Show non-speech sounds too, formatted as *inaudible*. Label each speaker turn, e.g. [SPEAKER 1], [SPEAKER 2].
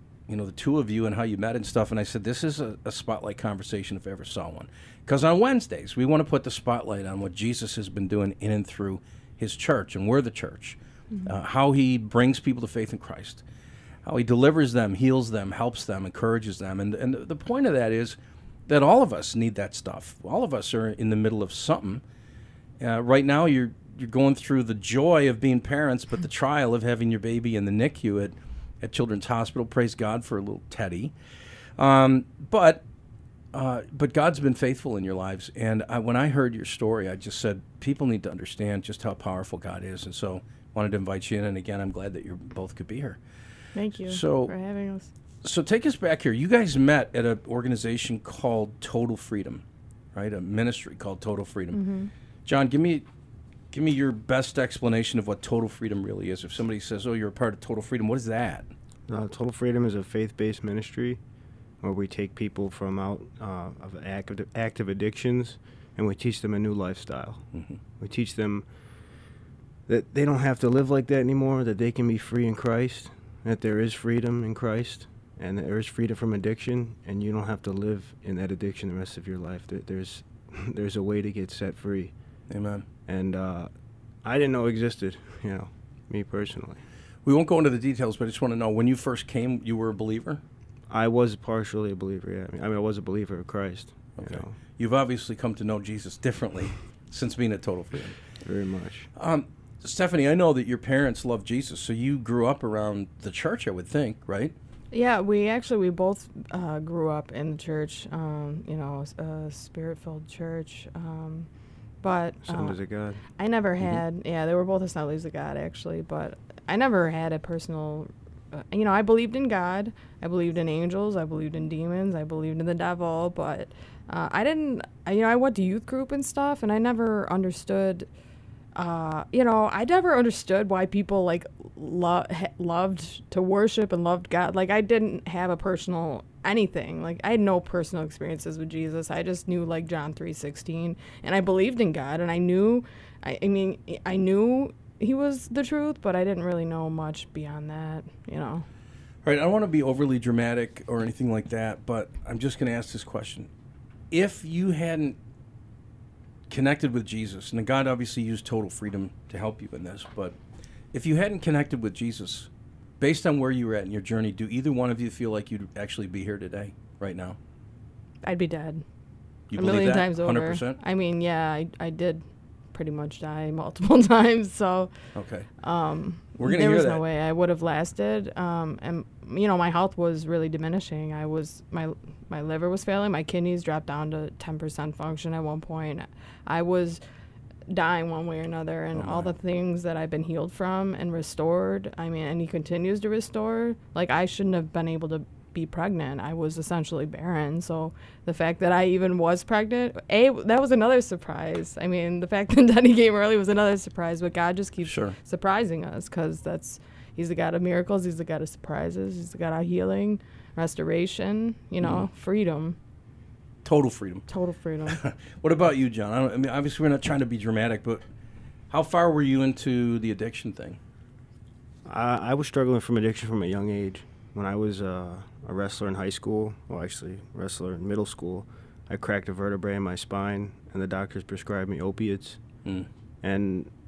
[SPEAKER 1] you know, the two of you and how you met and stuff. And I said, this is a, a spotlight conversation if I ever saw one. Because on Wednesdays, we want to put the spotlight on what Jesus has been doing in and through his church, and we're the church. Uh, how he brings people to faith in Christ, how he delivers them, heals them, helps them, encourages them. And, and the, the point of that is that all of us need that stuff. All of us are in the middle of something. Uh, right now, you're you're going through the joy of being parents, but the trial of having your baby in the NICU at, at Children's Hospital. Praise God for a little Teddy. Um, but uh, but God's been faithful in your lives, and I, when I heard your story, I just said people need to understand just how powerful God is, and so wanted to invite you in. And again, I'm glad that you both could be here.
[SPEAKER 2] Thank you
[SPEAKER 1] So-
[SPEAKER 2] for having us.
[SPEAKER 1] So take us back here. You guys met at an organization called Total Freedom, right? A ministry called Total Freedom. John, give me give me your best explanation of what Total Freedom really is. If somebody says, "Oh, you're a part of Total Freedom," what is that?
[SPEAKER 3] Uh, Total Freedom is a faith-based ministry where we take people from out uh, of active, active addictions and we teach them a new lifestyle.
[SPEAKER 1] Mhm.
[SPEAKER 3] We teach them that they don't have to live like that anymore, that they can be free in Christ, that there is freedom in Christ, and there is freedom from addiction, and you don't have to live in that addiction the rest of your life. There, there's, *laughs* there's a way to get set free.
[SPEAKER 1] Amen.
[SPEAKER 3] And uh, I didn't know existed, you know, me personally.
[SPEAKER 1] We won't go into the details, but I just want to know when you first came, you were a believer.
[SPEAKER 3] I was partially a believer. Yeah, I mean, I, mean, I was a believer of Christ. You
[SPEAKER 1] Okay.
[SPEAKER 3] know,
[SPEAKER 1] You've obviously come to know Jesus differently *laughs* since being a Total Freedom.
[SPEAKER 3] very much.
[SPEAKER 1] Um, Stephanie, I know that your parents love Jesus, so you grew up around the church, I would think, right?
[SPEAKER 2] Yeah, we actually we both uh, grew up in the church. Um, you know, a spirit-filled church. Um, but uh,
[SPEAKER 3] Assemblies of God.
[SPEAKER 2] I never had. Yeah, they were both Assemblies of God actually, but I never had a personal. You know, I believed in God. I believed in angels. I believed in demons. I believed in the devil. But uh, I didn't. You know, I went to youth group and stuff, and I never understood. Uh, you know, I never understood why people like lo- loved to worship and loved God. Like I didn't have a personal anything. Like I had no personal experiences with Jesus. I just knew like John three sixteen, and I believed in God, and I knew. I, I mean, I knew he was the truth, but I didn't really know much beyond that. You know.
[SPEAKER 1] All right, I don't want to be overly dramatic or anything like that, but I'm just going to ask this question. If you hadn't connected with Jesus, and God obviously used total freedom to help you in this, but if you hadn't connected with Jesus, based on where you were at in your journey, do either one of you feel like you'd actually be here today, right now?
[SPEAKER 2] I'd be dead
[SPEAKER 1] You
[SPEAKER 2] a
[SPEAKER 1] believe
[SPEAKER 2] million
[SPEAKER 1] that?
[SPEAKER 2] times over.
[SPEAKER 1] 100%?
[SPEAKER 2] I mean, yeah, I, I did pretty much die *laughs* multiple times, so
[SPEAKER 1] Okay.
[SPEAKER 2] um,
[SPEAKER 1] We're gonna
[SPEAKER 2] there
[SPEAKER 1] hear
[SPEAKER 2] was
[SPEAKER 1] that.
[SPEAKER 2] no way I would have lasted. Um, and you know, my health was really diminishing. I was my my liver was failing. My kidneys dropped down to ten percent function at one point. I was dying one way or another, and
[SPEAKER 1] Oh,
[SPEAKER 2] all the things that I've been healed from and restored. I mean, and he continues to restore. Like I shouldn't have been able to be pregnant. I was essentially barren. So the fact that I even was pregnant, a that was another surprise. I mean, the fact *laughs* that Denny came early was another surprise. But God just keeps
[SPEAKER 1] Sure.
[SPEAKER 2] surprising us because that's he's the God of miracles. He's the God of surprises. He's the God of healing, restoration. You know,
[SPEAKER 1] Mm-hmm.
[SPEAKER 2] freedom,
[SPEAKER 1] Total freedom.
[SPEAKER 2] total freedom. *laughs*
[SPEAKER 1] What about you, John? I, don't, I mean, obviously, we're not trying to be dramatic, but how far were you into the addiction thing?
[SPEAKER 3] I, I was struggling from addiction from a young age. When I was uh, a wrestler in high school, well, actually, wrestler in middle school, I cracked a vertebrae in my spine, and the doctors prescribed me opiates.
[SPEAKER 1] Mm.
[SPEAKER 3] And